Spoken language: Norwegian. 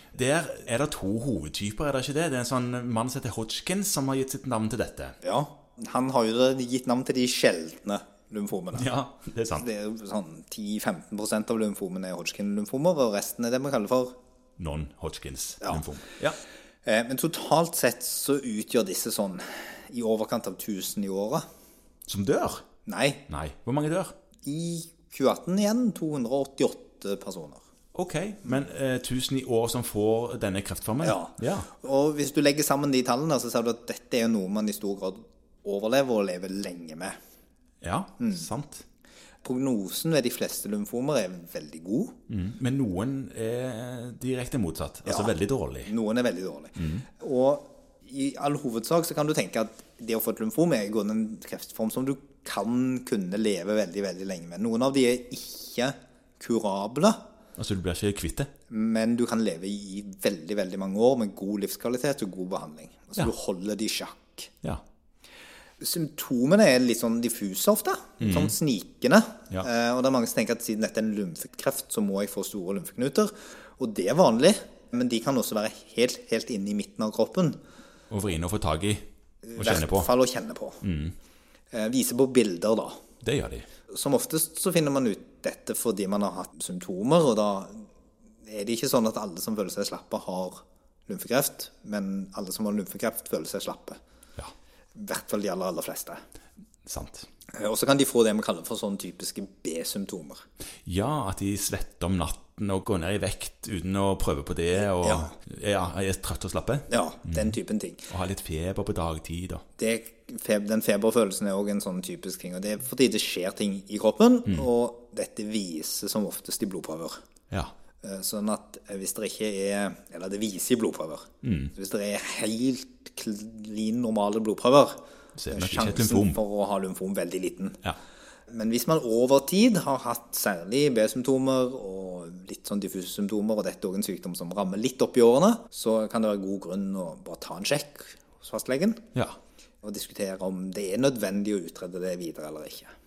Der er det to hovedtyper, er det ikke det? Det er en sånn mann som heter Hodgkins, som har gitt sitt navn til dette. Ja. Han har jo det- gitt navn til de sjeldne lymfomene. Ja, det er sant. Det er jo sånn 10-15 av lymfomene er Hodgkin-lymfomer, og resten er det vi kaller for Non-Hodgkins-lymfom. Ja. Eh, Men totalt sett så utgjør disse sånn i overkant av 1000 i året. Som dør? Nei, Nei. Hvor mange dør? i 2018 igjen 288 personer. Ok, men eh, 1000 i år som får denne kreftformen? Ja. ja. Og hvis du legger sammen de tallene, så ser du at dette er jo noe man i stor grad overlever og lever lenge med. Ja, Mm. sant. Prognosen ved de fleste lymfomer er veldig god. Men noen er direkte motsatt. Altså Ja. veldig dårlig. Noen er veldig dårlig. Og i all hovedsak så kan du tenke at det å få et lymfom er i grunnen en kreftform som du kan kunne leve veldig, veldig lenge med. Noen av de er ikke kurable, Altså du blir ikke kvitt det. men du kan leve i veldig, veldig mange år med god livskvalitet og god behandling. Altså Ja. du holder de i sjakk. Ja. Symptomene er litt sånn diffuse ofte, sånn snikende. Mm. Ja. Eh, og det er mange som tenker at siden dette er en lymfekreft, så må jeg få store lymfeknuter. Og det er vanlig, men de kan også være helt, helt inne i midten av kroppen. Å vri inn og få tak i og I kjenne hvert på. Mm. fall å kjenne på. Eh, vise på bilder, da. Det gjør de. Som oftest så finner man ut dette fordi man har hatt symptomer, og da er det ikke sånn at alle som føler seg slappe, har lymfekreft, men alle som har lymfekreft, føler seg slappe. Ja, I hvert fall de aller, aller fleste. sant. Eh, Og så kan de få det vi kaller for sånn typiske B-symptomer. Ja, at de svetter om natten og går ned i vekt uten å prøve på det. Og ja, Ja. jeg er trøtt og slappe. Ja, den Mm. typen ting. Og har litt feber på dagtid. Og. det, feb, den feberfølelsen er òg en sånn typisk ting. Og det er fordi det skjer ting i kroppen, Mm. og dette vises som oftest i blodprøver. Ja. Eh, Sånn at eh, hvis det ikke er Eller det viser i blodprøver. Mm. Så hvis det er helt klin normale blodprøver, Så er er det nok ikke et sjansen lymfom. for å ha lymfom veldig liten. ja. Men hvis man over tid har hatt særlig B-symptomer og litt sånn diffuse symptomer, og dette er også en sykdom som rammer litt opp i årene, så kan det være god grunn å bare ta en sjekk hos fastlegen Ja. og diskutere om det er nødvendig å utrede det videre eller ikke.